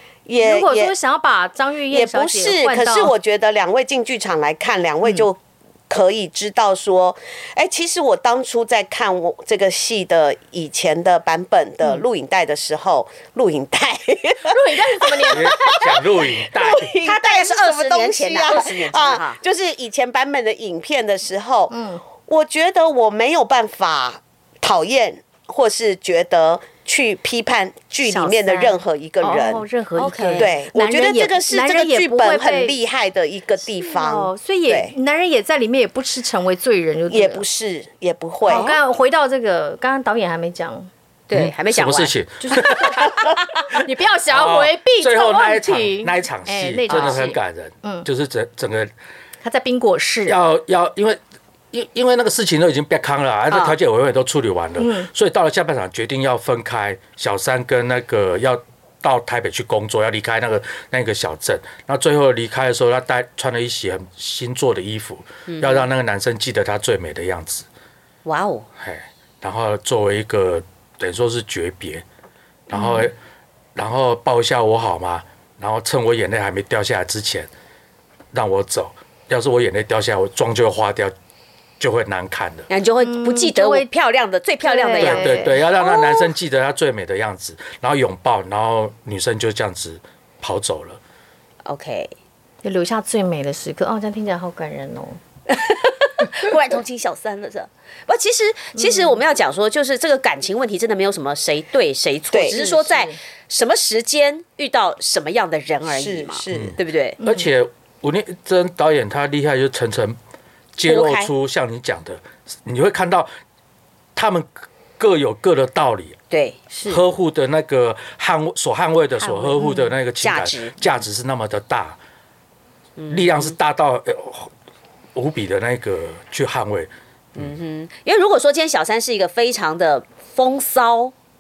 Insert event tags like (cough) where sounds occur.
也如果也说想要把张玉也燕小不姐是，换可到，嗯是我觉得两位进剧场来看，两位就可以知道说，哎、其实我当初在看我这个戏的以前的版本嗯的录影带的时候，录影 (laughs) 带。录影带是什么年代？ (laughs) 讲录影带，他大概是大概二是20十东西年啊前啊20年前哈就是以前版本的影片的时候，嗯，我觉得我没有办法讨厌或是觉得去批判剧里面的任何一个人。哦，任何一个人 OK 对，我男觉人得也这个是男这人个也剧不会本很被厉害的一个地方哦，，所以也对男人也在里面，也不吃成为罪人就对也了不是，也不会。好，刚刚回到这个，刚刚导演还没讲，对，还没嗯什讲么完事。情？ (laughs) 哦你不要想要回避这最个后那一问场题。那一场哎戏那真场的戏嗯很感人，就是整整个他在冰果室，要要，因为因因为那个事情都已经被康了啊，而且调解委员会都处理完了，嗯所以到了下半场决定要分开，小三跟那个要到台北去工作，要离开那个那个小镇。那最后离开的时候，他带穿了一袭很新做的衣服，嗯要让那个男生记得他最美的样子，哇哦，哎，然后作为一个等于说是诀别，然后、然后抱一下我好吗？然后趁我眼泪还没掉下来之前，让我走。要是我眼泪掉下来，我妆就会花掉，就会难看的。那你就会不记得就我会漂亮的最漂亮的对样对子。对对，要让那男生记得他最美的样子，然后拥抱，然后女生就这样子跑走了。 OK，就留下最美的时刻。哦，这样听起来好感人哦。忽然同情小三了是吧？不，其实其实我们要讲说，就是这个感情问题真的没有什么谁对谁错，对只是说在什么时间遇到什么样的人而已是嘛，是，嗯对不对？而且吴念真导演他厉害，就是层层揭露出像你讲的，你会看到他们各有各的道理，对，是呵护的那个捍卫所捍卫的所呵护的那个情嗯价感值嗯价值是那么的大，力量是大到呃无比的那个去捍卫。因为如果说今天小三是一个非常的风骚。